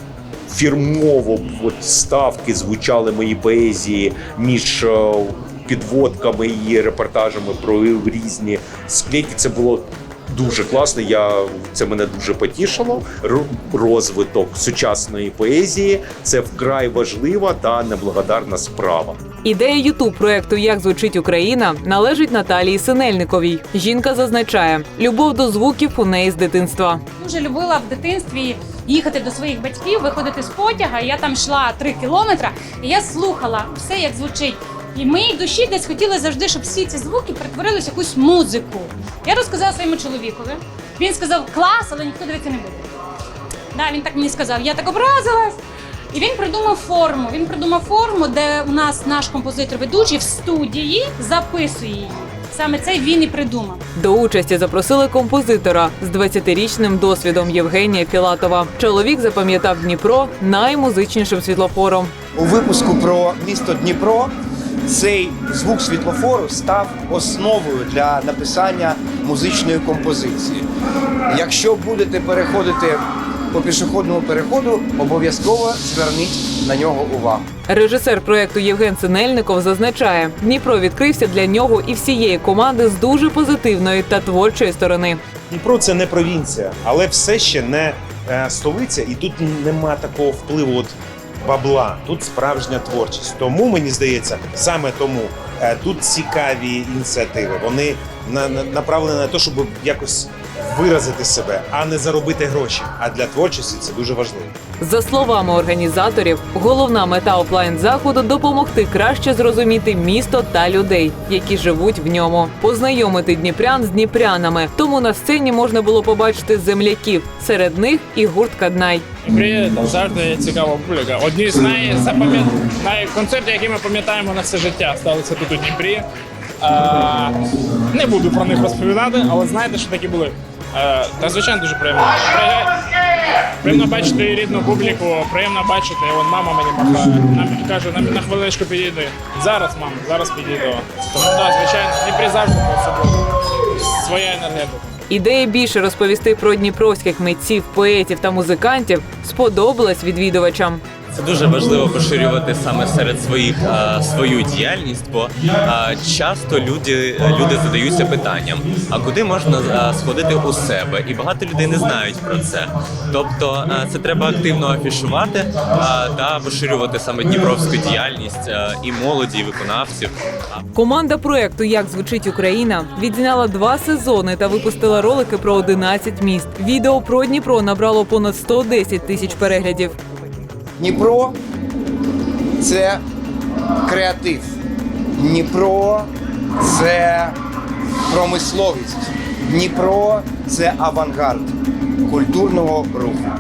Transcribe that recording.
фірмово от ставки звучали мої поезії між е, підводками і репортажами про різні склейки. Це було дуже класно. Я це мене дуже потішило. Р- Розвиток сучасної поезії це вкрай важлива та неблагодарна справа. Ідея ютуб проекту Як звучить Україна належить Наталії Синельниковій. Жінка зазначає, любов до звуків у неї з дитинства. дуже любила в дитинстві їхати до своїх батьків, виходити з потяга. Я там йшла три кілометри, і я слухала все, як звучить. І в моїй душі десь хотіли завжди, щоб всі ці звуки перетворились в якусь музику. Я розказала своєму чоловікові. Він сказав клас, але ніхто дивитися не буде. Да, він так мені сказав. Я так образилась. І він придумав форму. Він придумав форму, де у нас наш композитор ведучий в студії записує її. Саме це він і придумав. До участі запросили композитора з 20-річним досвідом Євгенія Філатова. Чоловік запам'ятав Дніпро наймузичнішим світлофором. У випуску про місто Дніпро цей звук світлофору став основою для написання музичної композиції. Якщо будете переходити по пішохідному переходу, обов'язково зверніть на нього увагу. Режисер проекту Євген Синельников зазначає, Дніпро відкрився для нього і всієї команди з дуже позитивної та творчої сторони. Дніпро це не провінція, але все ще не е, столиця, і тут нема такого впливу от бабла. Тут справжня творчість. Тому мені здається, саме тому тут цікаві ініціативи. Вони на, на, направлені на те, щоб якось виразити себе, а не заробити гроші. А для творчості це дуже важливо. За словами організаторів, головна мета офлайн заходу допомогти краще зрозуміти місто та людей, які живуть в ньому, познайомити дніпрян з дніпрянами. Тому на сцені можна було побачити земляків. Серед них і гурт Каднай. Дніпрі завжди цікава публіка. Одні з найзапам'ят... найконцертів, які ми пам'ятаємо на все життя, сталися тут у Дніпрі. Е, не буду про них розповідати, але знаєте, що такі були. Е, та звичайно дуже приємно. Приємно, бачити рідну публіку, приємно бачити. Вон мама мені махає. Нам каже, на, на хвилиночку підійди. Зараз, мам, зараз підійду. Тому так, звичайно, Дніпрі завжди особливо. своя енергетика. Ідея більше розповісти про дніпровських митців, поетів та музикантів сподобалась відвідувачам. Це дуже важливо поширювати саме серед своїх а, свою діяльність, бо а, часто люди, люди задаються питанням: а куди можна а, сходити у себе? І багато людей не знають про це. Тобто а, це треба активно афішувати а, та поширювати саме дніпровську діяльність а, і молоді, і виконавців. Команда проекту Як звучить Україна відзняла два сезони та випустила ролики про 11 міст. Відео про Дніпро набрало понад 110 тисяч переглядів. Дніпро це креатив. Дніпро це промисловість. Дніпро це авангард культурного руху.